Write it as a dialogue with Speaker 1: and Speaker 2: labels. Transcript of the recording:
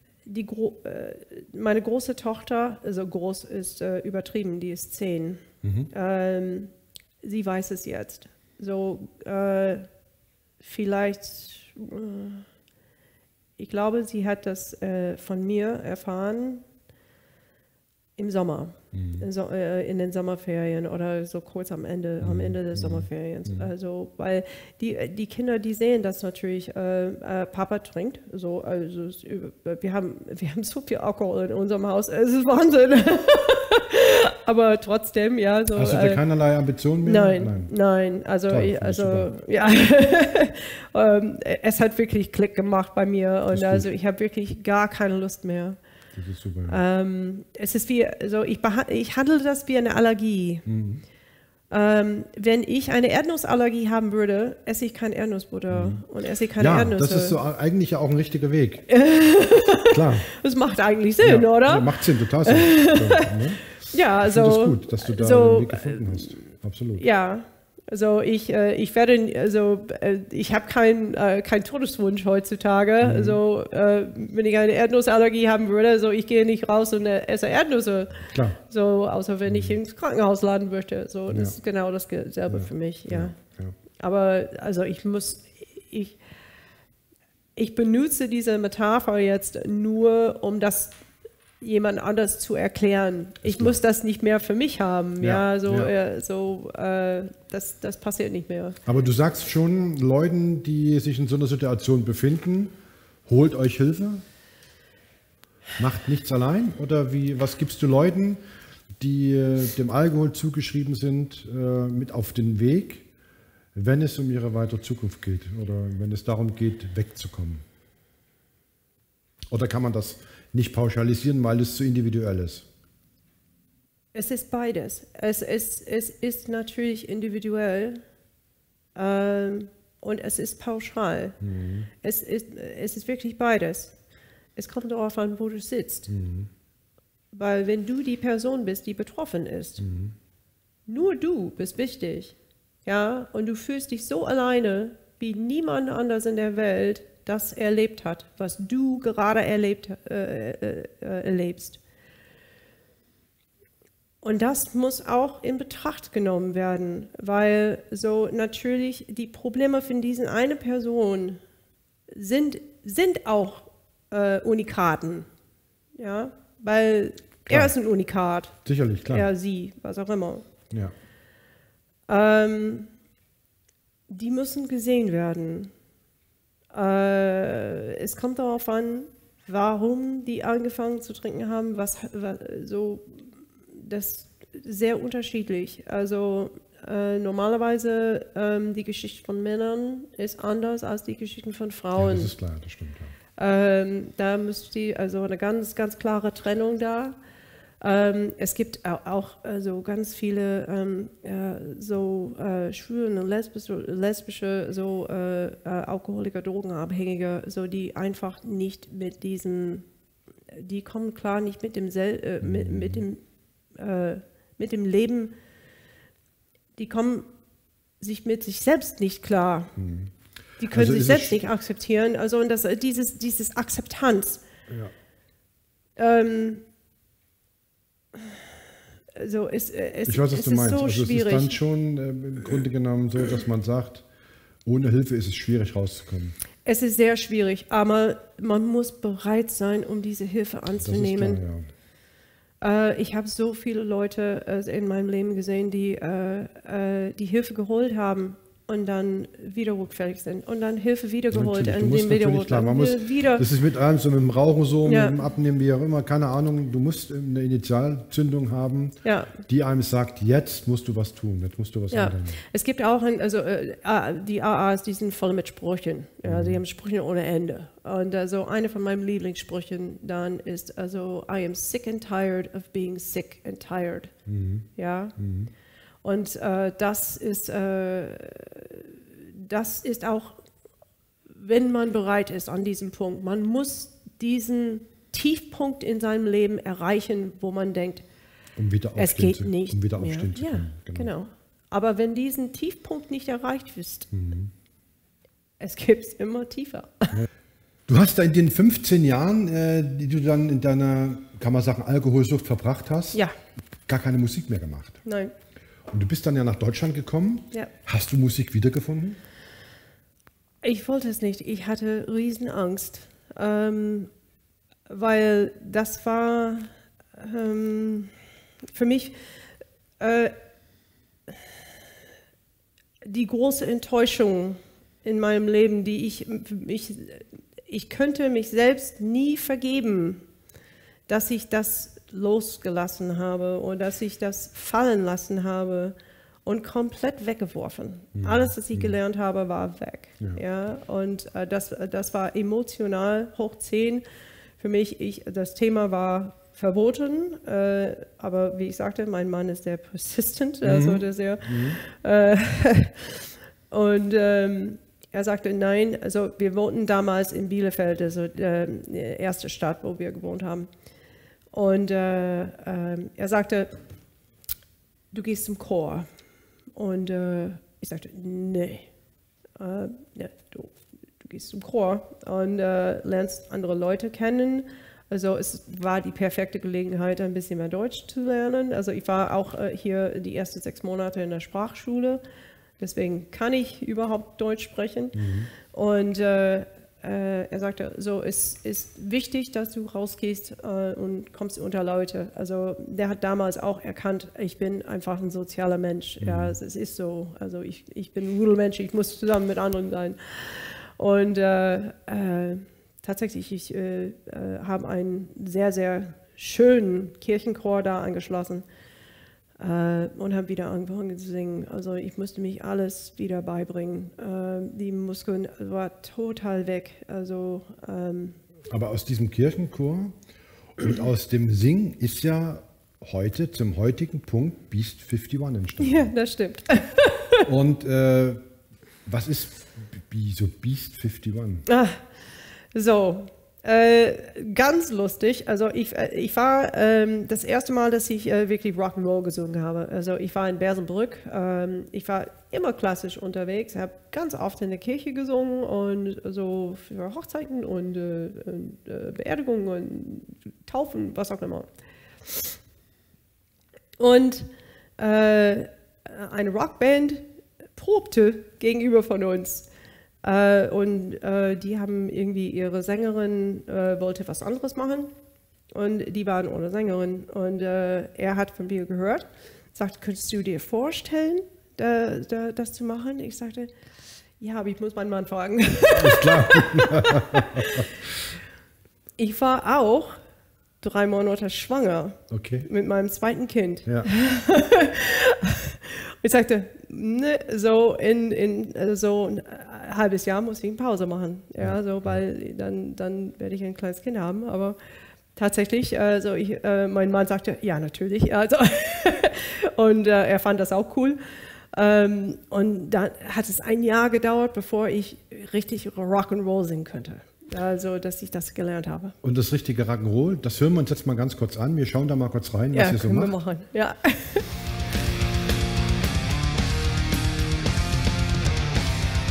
Speaker 1: die Gro äh, meine große Tochter, also groß ist äh, übertrieben, die ist zehn. Ähm, sie weiß es jetzt. So, äh, vielleicht, äh, ich glaube, sie hat das äh, von mir erfahren im Sommer, in, so, äh, in den Sommerferien oder so kurz am Ende, am Ende des Sommerferiens. Also, weil die, die Kinder, die sehen das natürlich, äh, äh, Papa trinkt, so, also es, wir haben, wir haben so viel Alkohol in unserem Haus, es ist Wahnsinn. Aber trotzdem, ja, so.
Speaker 2: Hast du
Speaker 1: äh,
Speaker 2: keinerlei Ambitionen mehr?
Speaker 1: Nein, nein, also,
Speaker 2: Toll,
Speaker 1: ich, also ja, ähm, es hat wirklich Klick gemacht bei mir und also ich habe wirklich gar keine Lust mehr.
Speaker 2: Das ist super.
Speaker 1: Ähm, es ist wie, also ich, ich handle das wie eine Allergie.
Speaker 2: Mhm.
Speaker 1: Ähm, wenn ich eine Erdnussallergie haben würde, esse ich kein Erdnussbutter und esse ich keine
Speaker 2: Mhm. ja,
Speaker 1: Erdnüsse.
Speaker 2: das ist so eigentlich ja auch ein richtiger Weg. Klar.
Speaker 1: Das macht eigentlich Sinn,
Speaker 2: ja,
Speaker 1: oder?
Speaker 2: Ja, macht Sinn, total Sinn. So, ne?
Speaker 1: Ja,
Speaker 2: Ich
Speaker 1: also.
Speaker 2: das gut, dass du da
Speaker 1: so,
Speaker 2: einen Weg gefunden hast. Absolut.
Speaker 1: Ja, also ich, äh, ich werde, also äh, ich habe keinen äh, kein Todeswunsch heutzutage.
Speaker 2: Mhm.
Speaker 1: Also äh, wenn ich eine Erdnussallergie haben würde, so ich gehe nicht raus und äh, esse Erdnüsse.
Speaker 2: Klar.
Speaker 1: So, außer wenn ich ins Krankenhaus laden möchte. So, das
Speaker 2: Ja.
Speaker 1: ist genau dasselbe für mich, ja.
Speaker 2: Ja.
Speaker 1: Aber also ich muss, ich, ich benutze diese Metapher jetzt nur, um das jemand anders zu erklären. Ich muss das nicht mehr für mich haben. Ja,
Speaker 2: Ja,
Speaker 1: so,
Speaker 2: ja.
Speaker 1: Äh, so äh, das, das passiert nicht mehr.
Speaker 2: Aber du sagst schon Leuten, die sich in so einer Situation befinden, holt euch Hilfe, macht nichts allein oder wie, was gibst du Leuten, die äh, dem Alkohol zugeschrieben sind, äh, mit auf den Weg, wenn es um ihre weitere Zukunft geht oder wenn es darum geht, wegzukommen? Oder kann man das nicht pauschalisieren, weil es zu individuell ist?
Speaker 1: Es ist beides. Es ist, es ist natürlich individuell ähm, und es ist pauschal. Es, ist, es ist wirklich beides. Es kommt darauf an, wo du sitzt. Weil wenn du die Person bist, die betroffen ist, nur du bist wichtig. Ja, und du fühlst dich so alleine, wie niemand anders in der Welt das erlebt hat, was du gerade erlebt, äh, äh, erlebst. Und das muss auch in Betracht genommen werden, weil so natürlich die Probleme von diesen eine Person sind, sind auch äh, Unikaten. Ja, weil
Speaker 2: Klar.
Speaker 1: er ist ein Unikat.
Speaker 2: Sicherlich, klar.
Speaker 1: Er, sie, was auch immer.
Speaker 2: Ja.
Speaker 1: Ähm, die müssen gesehen werden. Äh, es kommt darauf an, warum die angefangen zu trinken haben, was, was so das ist sehr unterschiedlich. Also äh, normalerweise ähm, die Geschichte von Männern ist anders als die Geschichten von
Speaker 2: ja,
Speaker 1: Frauen.
Speaker 2: das ist klar, das stimmt. Ja.
Speaker 1: Ähm, da müsste die, also eine ganz, ganz klare Trennung da. Ähm, es gibt au- auch also ganz viele ähm, äh, so äh, schwule und lesbische, lesbische so äh, äh, Alkoholiker, Drogenabhängige, so die einfach nicht mit diesen, die kommen klar nicht mit dem, Sel äh, mit, mit dem äh, mit dem Leben, die kommen sich mit sich selbst nicht klar. Die können
Speaker 2: Also
Speaker 1: sich selbst nicht akzeptieren. Also und das, äh, dieses, dieses Akzeptanz.
Speaker 2: Ja.
Speaker 1: Ähm, also es, äh, es,
Speaker 2: Ich weiß, was du
Speaker 1: ist
Speaker 2: meinst.
Speaker 1: so
Speaker 2: also
Speaker 1: schwierig.
Speaker 2: es ist dann schon ähm, im Grunde genommen so, dass man sagt, ohne Hilfe ist es schwierig rauszukommen.
Speaker 1: es ist sehr schwierig, aber man muss bereit sein, um diese Hilfe anzunehmen.
Speaker 2: klar, ja.
Speaker 1: Äh, ich habe so viele Leute äh, in meinem Leben gesehen, die äh, äh, die Hilfe geholt haben und dann wieder rückfällig sind und dann Hilfe wiedergeholt den wieder
Speaker 2: natürlich klar, man muss,
Speaker 1: wieder.
Speaker 2: das ist mit allem so mit dem Rauchen so,
Speaker 1: Ja.
Speaker 2: mit dem Abnehmen, wie auch immer, keine Ahnung, du musst eine Initialzündung haben,
Speaker 1: Ja.
Speaker 2: die einem sagt, jetzt musst du was tun, jetzt musst du was
Speaker 1: Ja,
Speaker 2: ändern.
Speaker 1: es gibt auch, ein, also äh, die AAs, die sind voll mit Sprüchen. Ja,
Speaker 2: Mhm.
Speaker 1: die haben Sprüche ohne Ende. Und also eine von meinen Lieblingssprüchen dann ist also I am sick and tired of being sick and tired.
Speaker 2: Mhm.
Speaker 1: Ja. Und äh, das ist äh, das ist auch, wenn man bereit ist an diesem Punkt. Man muss diesen Tiefpunkt in seinem Leben erreichen, wo man denkt,
Speaker 2: Um
Speaker 1: es geht
Speaker 2: zu,
Speaker 1: nicht
Speaker 2: um wieder
Speaker 1: mehr.
Speaker 2: aufstehen zu
Speaker 1: ja,
Speaker 2: können.
Speaker 1: Genau. Aber wenn diesen Tiefpunkt nicht erreicht ist,
Speaker 2: Mhm.
Speaker 1: es gibt immer tiefer.
Speaker 2: Du hast da in den 15 Jahren, äh, die du dann in deiner, kann man sagen, Alkoholsucht verbracht hast,
Speaker 1: Ja,
Speaker 2: gar keine Musik mehr gemacht.
Speaker 1: nein.
Speaker 2: Und du bist dann ja nach Deutschland gekommen.
Speaker 1: Ja.
Speaker 2: Hast du Musik wiedergefunden?
Speaker 1: Ich wollte es nicht. Ich hatte Riesenangst, ähm, weil das war ähm, für mich äh, die große Enttäuschung in meinem Leben, die ich, ich, ich könnte mich selbst nie vergeben, dass ich das losgelassen habe oder dass ich das fallen lassen habe und komplett weggeworfen. Alles, was ich gelernt habe, war weg. Ja. und äh, das, das war emotional hoch 10. für mich, ich, das Thema war verboten, äh, aber wie ich sagte, mein Mann ist sehr persistent, mhm. also der sehr, mhm. äh, und ähm, er sagte, nein, also wir wohnten damals in Bielefeld, also äh, die erste Stadt, wo wir gewohnt haben. Und äh, äh, er sagte, du gehst zum Chor. Und äh, ich sagte, nee, äh, nee du, du, gehst zum Chor und äh, lernst andere Leute kennen. Also es war die perfekte Gelegenheit, ein bisschen mehr Deutsch zu lernen. Also ich war auch hier die ersten sechs Monate in der Sprachschule Deswegen kann ich überhaupt Deutsch sprechen. Mhm. Und äh, äh, er sagte, so es ist wichtig, dass du rausgehst äh, und kommst unter Leute. Also der hat damals auch erkannt, ich bin einfach ein sozialer Mensch. Mhm. Ja, es, es, ist so. Also ich, ich bin ein Rudelmensch, ich muss zusammen mit anderen sein. Und äh, äh, tatsächlich, ich äh, habe einen sehr, sehr schönen Kirchenchor da angeschlossen äh, und habe wieder angefangen zu singen. Also ich musste mich alles wieder beibringen. Äh, die Muskeln waren total weg. Also, ähm,
Speaker 2: Aber aus diesem Kirchenchor und aus dem Singen ist ja heute zum heutigen Punkt Beast 51 entstanden.
Speaker 1: Ja, das stimmt.
Speaker 2: und äh, was ist so Beast 51?
Speaker 1: Ah, so, äh, ganz lustig. Also ich, äh, ich war ähm, das erste Mal, dass ich äh, wirklich Rock'n'Roll gesungen habe. Also ich war in Bersenbrück. Ähm, ich war immer klassisch unterwegs, habe ganz oft in der Kirche gesungen und so für Hochzeiten und, äh, und äh, Beerdigungen und Taufen, was auch immer. Und eine Rockband probte gegenüber von uns. Äh, und äh, die haben irgendwie ihre Sängerin äh, wollte was anderes machen und die waren ohne Sängerin. Und äh, er hat von mir gehört, sagt, könntest du dir vorstellen, da, da, das zu machen? Ich sagte, ja, aber ich muss meinen Mann fragen. Ist klar. ich war auch drei Monate schwanger
Speaker 2: okay.
Speaker 1: mit meinem zweiten Kind. Ja. ich sagte, ne, so in, in so ein halbes Jahr muss ich eine Pause machen, ja, so, weil dann, dann werde ich ein kleines Kind haben, aber tatsächlich, also ich, äh, mein Mann sagte, ja, natürlich, also und äh, er fand das auch cool. Ähm, und dann hat es ein Jahr gedauert, bevor ich richtig Rock'n'Roll singen könnte. Also, dass ich das gelernt habe.
Speaker 2: Und das richtige Rock'n'Roll, das hören wir uns jetzt mal ganz kurz an. Wir schauen da mal kurz rein, was
Speaker 1: ja,
Speaker 2: ihr so macht.
Speaker 1: Wir machen. Ja.